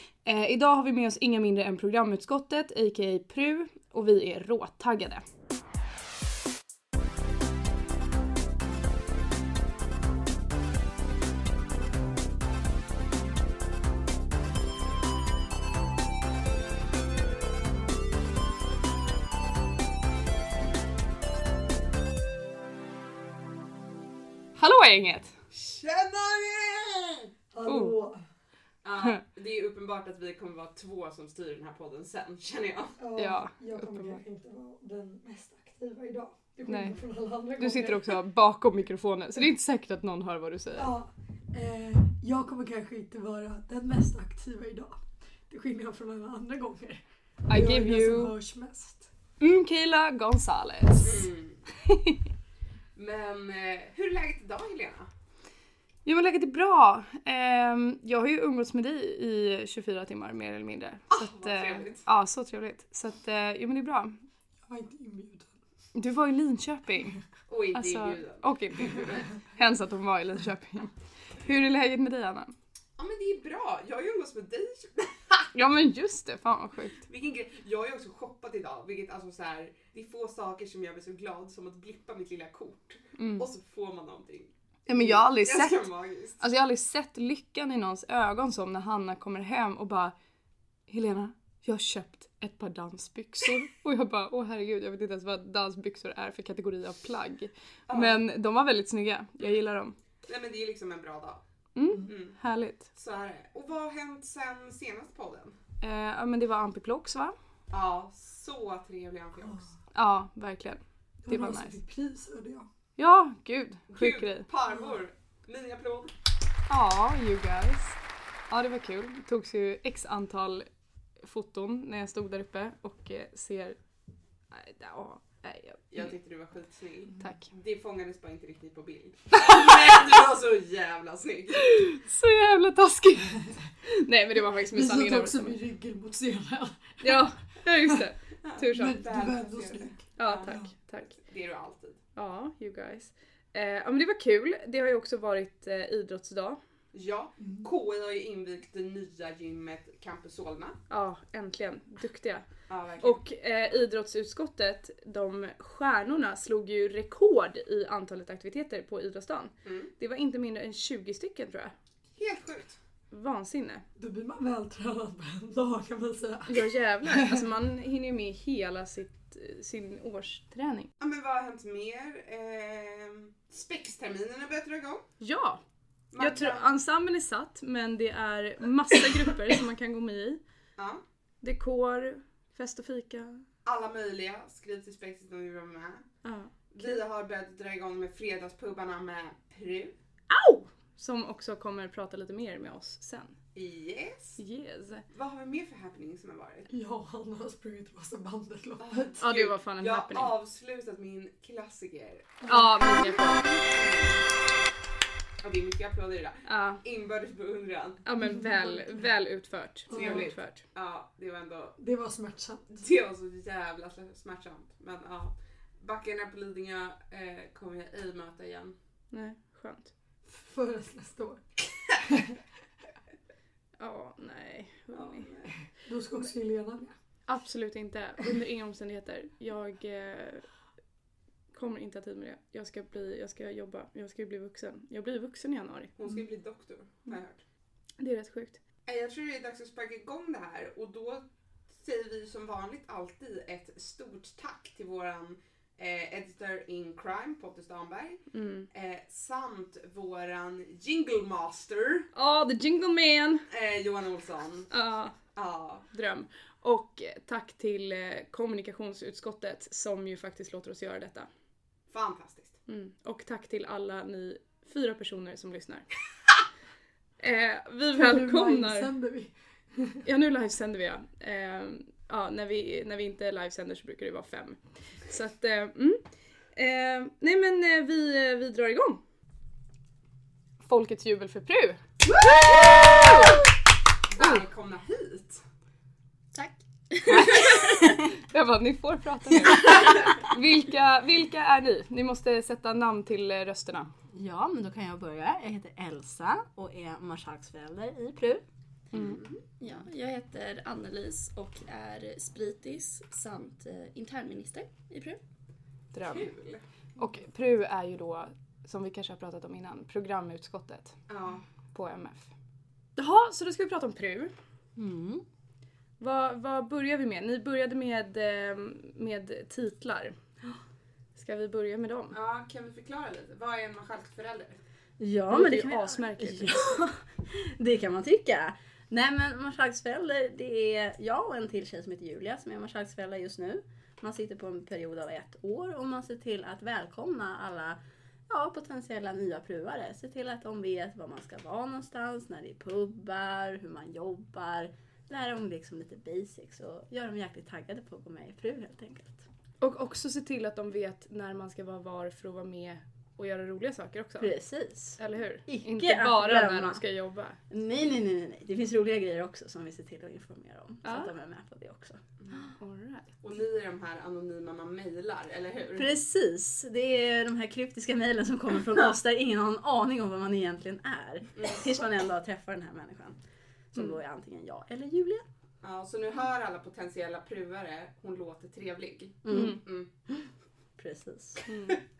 Eh, idag har vi med oss inga mindre än programutskottet, a.k.a. PRU, och vi är råtaggade. Hallå gänget! Tjenare! Oh. Hallå! Ja, det är ju uppenbart att vi kommer vara två som styr den här podden sen känner jag. Ja, jag kommer uppenbart. kanske inte vara den mest aktiva idag. Det Nej. skiljer från alla andra gånger. Du sitter också bakom mikrofonen så det är inte säkert att någon hör vad du säger. Ja, eh, jag kommer kanske inte vara den mest aktiva idag. Det skiljer från alla andra gånger. I jag give är den you som hörs mest. mm, Kayla Gonzales. Mm. Men eh, hur är läget idag Helena? Jo men läget är bra. Ehm, jag har ju umgåtts med dig i 24 timmar mer eller mindre. så Ah, vad eh, trevligt. Ja, så trevligt. Så att, eh, jo men det är bra. Jag var inte inbjuden. Du var i Linköping. Och inte Alltså, inbjuden. och inte inbjuden. Hens att hon var i Linköping. Hur är läget med dig Anna? Ja men det är bra, jag har ju umgås med dig. Ja men just det, fan vad sjukt. Vilken grej. Jag har ju också shoppat idag vilket alltså så här, det är få saker som gör mig så glad som att blippa mitt lilla kort Mm. och så får man någonting. Ja, men jag har aldrig Ganska sett, magiskt. alltså jag har aldrig sett lyckan i någons ögon som när Hanna kommer hem och bara Helena, jag har köpt ett par dansbyxor. Och jag bara, åh herregud, jag vet inte ens vad dansbyxor är för kategori av plagg. Ja. Men de var väldigt snygga, jag gillar dem. Nej men det är liksom en bra dag. Mm, Mm. härligt. Så här. är det. Och vad har hänt sen senast podden? Eh, ja men det var Ampiplox va? Ja, så trevlig amfiox. Ja, verkligen. Det var någon som nice. fick pris hörde jag. Ja, gud, sjuk Gud, grej. Parvor, min applåd. Ja, you guys. Ja, det var kul. Det togs ju x antal foton när jag stod där uppe och eh, ser... Nej, ja, nej, jag- Jag tyckte du var skitsnygg. Tack. Det fångades bara inte riktigt på bild. Men du var så jävla snygg. Så jävla taskigt! nej, men det var faktiskt med Vi sanningen satt också överensstämmande. med ryggen mot scenen. Ja, ja, just det. Tur så. Men du var Väl ändå placerad. snygg. Ja, tack. tack. Det är du alltid. Ja, you guys. Eh, ja, men det var kul. Det har ju också varit eh, idrottsdag. Ja, Mm. KI har ju invigt det nya gymmet Campus Solna. Ja, äntligen. Duktiga. Ja, verkligen. Och eh, idrottsutskottet, de stjärnorna, slog ju rekord i antalet aktiviteter på idrottsdagen. Mm. Det var inte mindre än 20 stycken tror jag. Helt sjukt. Vansinne. Då blir man vältränad på en dag kan man säga. Ja jävlar. Alltså man hinner ju med hela sitt, eh, sin årsträning. Ja, men vad har hänt mer? Eh, spexterminen har börjat dra igång. Ja! Man jag tror kan- ensemblen är satt men det är massa grupper som man kan gå med i. Ja, Dekor, fest och fika. alla möjliga. Skriv till spexet om du vill vara med. Ja. Vi har börjat dra igång med fredagspubbarna med Pru. Au! Som också kommer prata lite mer med oss sen. Yes. Yes. Vad har vi mer för happening som har varit? Jag och Hanna har sprungit Rosa bandet-loppet. Ja det var fan en jag happening. har avslutat min klassiker. Ja, mycket bra. Ja, det är mycket applåder idag. Ja. Inbördes beundran. Ja men väl, väl utfört. Trevligt. Väl utfört. Ja, det var ändå... Det var smärtsamt. Det var så jävla sm- smärtsamt. Men ja. Backarna på Lidingö eh, kommer jag ej möta igen. Nej, skönt. Förrän nästa år. Ja, nej. Ja, hörni. nej. Då ska också Helena med. Absolut inte. Under inga omständigheter. Jag eh, kommer inte ha tid med det. Jag ska, bli, jag ska jobba. Jag ska bli vuxen. Jag blir vuxen i januari. Hon ska ju bli doktor, har Mm. jag hört. Det är rätt sjukt. Eh, Jag tror det är dags att sparka igång det här och då säger vi som vanligt alltid ett stort tack till våran eh, editor in crime, Pontus Danberg. Mm. Eh, samt våran jingle master, Ah, the jingle man! eh, Johan Olsson. Ah, Ja, dröm. Och eh, tack till eh, kommunikationsutskottet som ju faktiskt låter oss göra detta. fantastiskt. Mm. Och tack till alla ni fyra personer som lyssnar. Eh, vi välkomnar... Nu sänder vi. Ja nu livesänder vi ja. Eh, ja när, vi, när vi inte livesänder så brukar det vara fem. Så att, eh, mm. eh, nej men eh, vi, eh, vi drar igång. Folkets jubel för PRU! Ah. Välkomna hit! Tack! Jag bara, ni får prata nu. vilka, vilka är ni? Ni måste sätta namn till eh, rösterna. Ja, men då kan jag börja. Jag heter Elsa och är marskalksförälder i PRU. Mm. Mm. Mm, Ja, jag heter Annelise och är spritis samt eh, internminister i PRU. Dröm. Kul! Och PRU är ju då, som vi kanske har pratat om innan, programutskottet Ja. på MF. Jaha, så då ska vi prata om PRU. Mm. Vad, vad börjar vi med? Ni började med, eh, med titlar. Ska vi börja med dem? ja, kan vi förklara lite? Vad är en marskalksförälder? Ja, Det men är det ju kan man... asmärkligt. Ja, det kan man tycka. Nej men marskalksförälder, det är jag och en till tjej som heter Julia som är marskalksförälder just nu. Man sitter på en period av ett år och man ser till att välkomna alla ja, potentiella nya pruare. Se till att de vet var man ska vara någonstans, när det är pubbar, hur man jobbar. Lära dem liksom lite basics och göra dem jäkligt taggade på att gå med i PRU helt enkelt. Och också se till att de vet när man ska vara var för att vara med och göra roliga saker också. Precis. Eller hur? Icke Inte att bara när glömma. de ska jobba. Nej, nej, nej, nej, nej. Det finns roliga grejer också som vi ser till att informera om. Ja. Mm. Så att de är med på det också. All right. Mm. Och ni är de här anonyma man mejlar, eller hur? Precis, det är de här kryptiska mejlen som kommer från oss där ingen har en aning om vad man egentligen är. Mm. Tills man en dag träffar den här människan. Som Mm. då är antingen jag eller Julia. Ja, så nu hör alla potentiella pruare, hon låter trevlig. Mm. Mm. Mm. Precis, Mm.